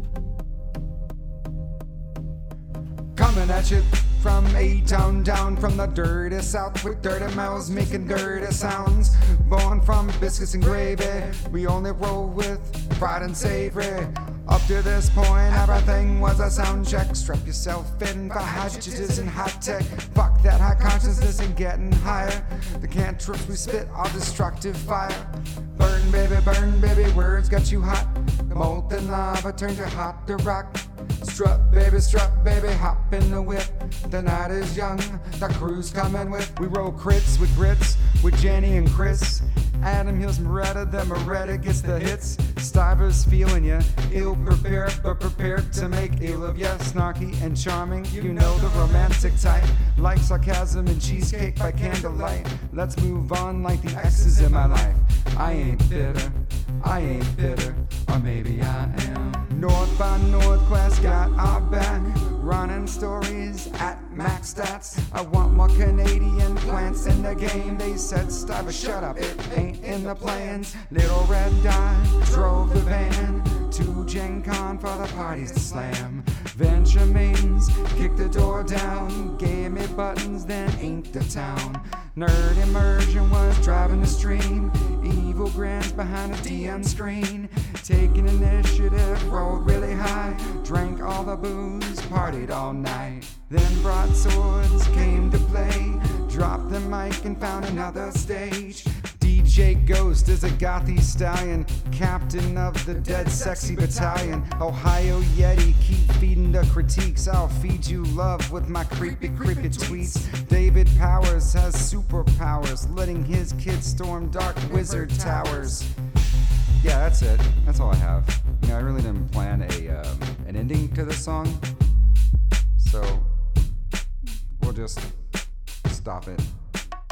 Coming at you from A Town down from the dirty south with dirty mouths making dirty sounds. Born from biscuits and gravy, we only roll with pride and savory. Up to this point, everything was a sound check. Strap yourself in for hostages and high tech. Fuck that high consciousness and getting higher. The cantrips we spit are destructive fire. Burn, baby, burn, baby, words got you hot. Molten lava turned you hot to rock. Strut, baby, strut, baby, hop in the whip. The night is young, the crew's coming with. We roll crits with grits, with Jenny and Chris. Adam Hills Moretta, then Moretta gets the hits. Stiver's feeling ya, ill prepared, but prepared to make ill of ya. Snarky and charming, you know the romantic type. Like sarcasm and cheesecake by candlelight. Let's move on like the exes in my life. I ain't bitter. I ain't bitter, or maybe I am. North by Northwest got our back. Running stories at max stats. I want more Canadian plants in the game. They said, Stop it, shut up, it ain't in the plans. Little Red Dye drove the van to Gen Con for the parties to slam. Venture mains, kick the door down. Gave me buttons, then ain't the town. Nerd immersion was driving the stream. Evil grins behind a DM screen. Taking initiative, rolled really high. Drank all the booze, partied all night. Then broadswords came to play. Dropped the mic and found another stage. DJ Ghost is a gothy stallion, captain of the dead sexy battalion. Ohio Yeti, keep feeding the critiques. I'll feed you love with my creepy, creepy tweets. David Powers has superpowers, letting his kids storm dark wizard towers. Yeah, that's it. That's all I have. You know, I really didn't plan a um, an ending to this song, so we'll just stop it.